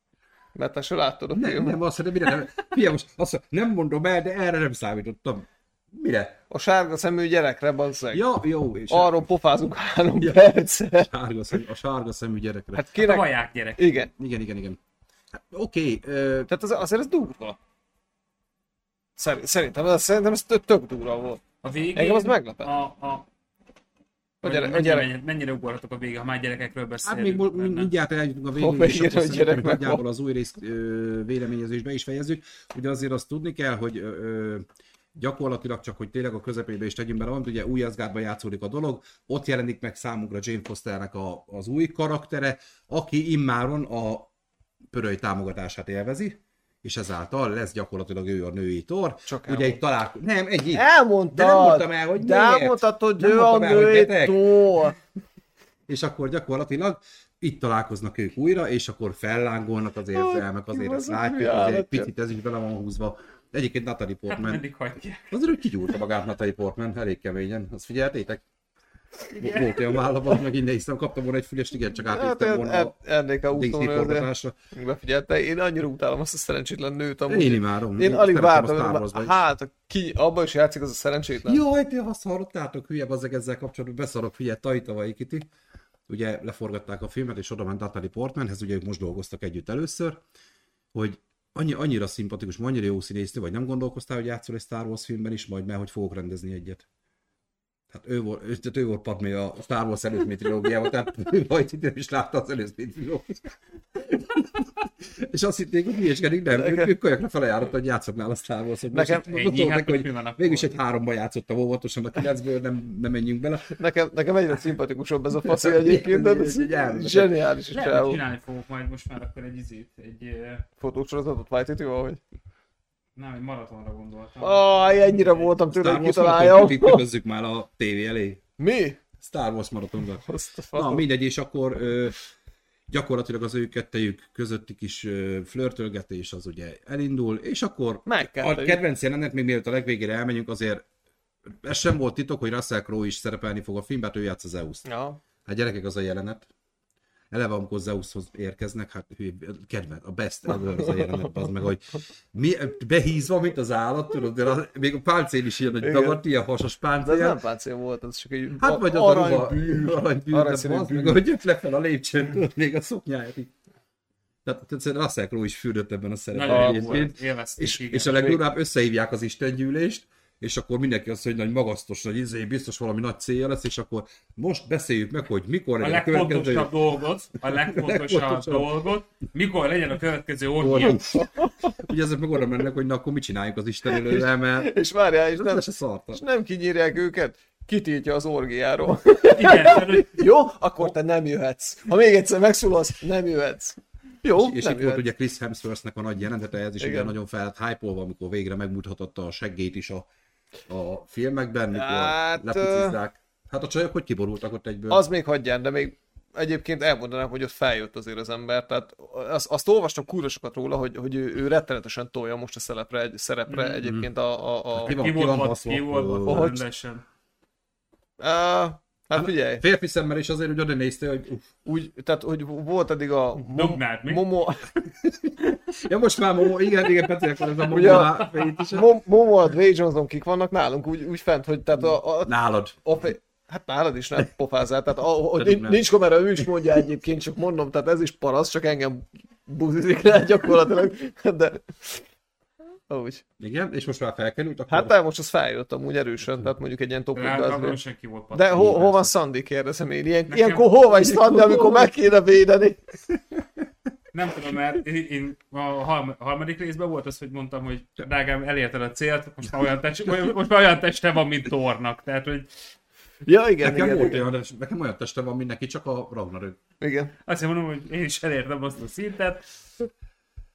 Mert te se láttad a Nem, filmet. nem, azt mondom, mire nem. Figyelj, most azt mondom, nem mondom el, de erre nem számítottam. Mire? A sárga szemű gyerekre, bazzeg. Ja, jó, és Arról pofázunk három percet. Hát a, sárga szemű, a sárga szemű gyerekre. Hát A kinek... vaják gyerek. Igen. Igen, igen, igen. Hát, Oké, okay, Tehát az, azért ez durva. Szer- Szerintem, az, szerintem ez tök, tök durva volt. A végén... Engem az meglepett. A, a, A a gyerek- a gyerek, mennyire, gyerek- mennyire, mennyire ugorhatok a végén, ha már gyerekekről hát beszélünk. még mo- benne. mindjárt eljutunk a végén, Hoppa, és igen, akkor hogy szerintem gyerek meg nagyjából az új rész ö, véleményezésbe is fejezzük. Ugye azért azt tudni kell, hogy ö, ö, gyakorlatilag csak, hogy tényleg a közepébe is tegyünk bele valamit, ugye új Asgardban játszódik a dolog, ott jelenik meg számunkra Jane Fosternek a, az új karaktere, aki immáron a pöröly támogatását élvezi, és ezáltal lesz gyakorlatilag ő a női tor. Csak ugye itt talál... Nem, egy itt. Elmondtad! De nem mondtam el, hogy De miért. elmondtad, hogy Nem ő a mondtam el, hogy női beteg. tó. és akkor gyakorlatilag itt találkoznak ők újra, és akkor fellángolnak az érzelmek, azért ezt kibaszott látjuk, hülye azért egy állat. picit ez is bele van húzva. Egyébként Natalie Hát Portman, meddig hagyják. azért ő kigyúrta magát Natalie Portman, elég keményen, azt figyeltétek? Igen. Volt olyan vállalat, meg innen hiszem, kaptam volna egy fülest, igen, csak Hát átértem én volna a en- ennek a DC úton azért forgatásra. befigyeltem. Én annyira utálom azt a szerencsétlen nőt amúgy. Én imádom. Én alig szeretem a vártam, Star hogy Wars-ba már- is. hát a ki, abban is játszik az a szerencsétlen. Jaj, ti hát azt hallottátok, hülye bazzeg ezzel kapcsolatban, beszarok, figyelj, Taita Waititi. Ugye leforgatták a filmet, és oda ment Natalie Portmanhez, ugye ők most dolgoztak együtt először, hogy annyi, annyira szimpatikus, annyira jó színésznő, vagy nem gondolkoztál, hogy játszol egy Star Wars filmben is, majd már, hogy fogok rendezni egyet. Hát ő volt, ő, tehát ő volt Padmé a Star Wars előzmény trilógiában, tehát ő majd nem is látta az előzmény trilógiát. És azt hitték, hogy hülyeskedik, nem, ők, ők olyanra felajánlott, hogy játszok nála a Star Wars-ot. Most Nekem- ott gondolták, hát hogy mi van akkor? végülis egy háromba játszottam óvatosan, a kilencből nem, nem menjünk bele. Nekem, nekem egyre szimpatikusabb ez a faszi egyébként, de ez Egy elmebeteg. zseniális is Lehet, hogy csávó. csinálni fogok majd most már akkor egy izét, egy... ö, Fotósorozatot Vájtitival, hogy... Nem, egy maratonra gondoltam. Aj, ennyire voltam tőle, Star hogy Wars kitaláljam. maraton, kitközzük már a tévé elé. Mi? Star Wars maratonban. Azt a Na, faszt. mindegy, és akkor ö, gyakorlatilag az ő kettejük közötti kis ö, flörtölgetés az ugye elindul, és akkor Meg a kell tegyük. kedvenc jelenet, még mielőtt a legvégére elmenjünk, azért ez sem volt titok, hogy Russell Crowe is szerepelni fog a filmben, hát ő játsz az Zeus-t. Ja. Hát gyerekek, az a jelenet. Eleve, amikor Zeushoz érkeznek, hát hű, kedvenc, a best ever az a jelenet, az meg, hogy mi, behízva, mint az állat, tudod, de az, még a páncél is ilyen, hogy Igen. dagadt, ilyen hasas De ez Hát páncél. nem páncél volt, ez csak egy Hát vagy az a ruha, aranybűr. aranybűr, Aranyszínű de bazd meg, bűr. ahogy jött lefel a lépcsőn, tudod, még a szoknyáját így. Tehát tehát Russell Crowe is fürdött ebben a Nagyon szerepben jó egyébként. volt, élvezték, És, igen. és a legdurább összehívják az istengyűlést, és akkor mindenki azt mondja, hogy nagy magasztos, nagy izé, biztos valami nagy célja lesz, és akkor most beszéljük meg, hogy mikor a legyen a következő legfontosabb dolgot, a legfontosabb Legfontosabb. dolgot, mikor legyen a következő orgia. orgó. Ugye ezek meg oda mennek, hogy na akkor mit csináljuk az Isten előre, mert És várjál, és nem, ez se szarta. és nem kinyírják őket, kitiltja az orgiáról. Igen, tehát, hogy Jó, akkor te nem jöhetsz. Ha még egyszer megszólalsz, nem jöhetsz. Jó, És nem itt volt jöhetsz. ugye Chris Hemsworthnek a nagy jelenete, ez is Igen. ugye nagyon fel lett hype amikor végre megmutatta a seggét is a, a filmekben, mikor Hát, hát, lepucizzák. Hát a csajok hogy kiborultak ott egyből? Az még hagyján, de még egyébként elmondanám, hogy ott feljött azért az ember. Tehát azt, azt olvastam kurva sokat róla, hogy, hogy ő, ő rettenetesen tolja most a szerepre, egy, szerepre egyébként a... a, a, Mi ki ki volt ott, baszva? ki volt ott Hogy- rendesen. a hát figyelj, Férfi szemmel is azért, hogy oda néztél, hogy uff. úgy, tehát hogy volt eddig a... Dugnád mi? Momo, Ja most már, Momo, igen, igen, Peti, akkor ez a Ugye- Momo fejét is. Mo- Momo, Dwayne Johnson, kik vannak nálunk, úgy, úgy fent, hogy tehát a, a, Nálad. a fe- hát nálad is nem pofázál, tehát a, hogy Pedig nin- nem. nincs kamera, ő is mondja egyébként, csak mondom, tehát ez is parasz, csak engem buzizik rá gyakorlatilag, de úgy. Igen, és most már felkerült, akkor... Hát de most az feljött amúgy erősen, tehát mondjuk egy ilyen topik, de Rá, az Hát, abban még- senki volt De pattogó, ho, persze. hol van Szandi, kérdezem én, ilyen, Nekem- ilyenkor hol van Szandi, amikor meg kéne védeni? Nem tudom, mert én, én a harm- harmadik részben volt az, hogy mondtam, hogy drágám, elérted a célt, most már olyan, test, olyan, most már olyan teste van, mint Tornak. Tehát, hogy Ja, igen, Nekem, igen, volt igen, olyan, nekem olyan teste van, mint neki, csak a Ragnarök. igen. azt mondom, hogy én is elértem azt a szintet,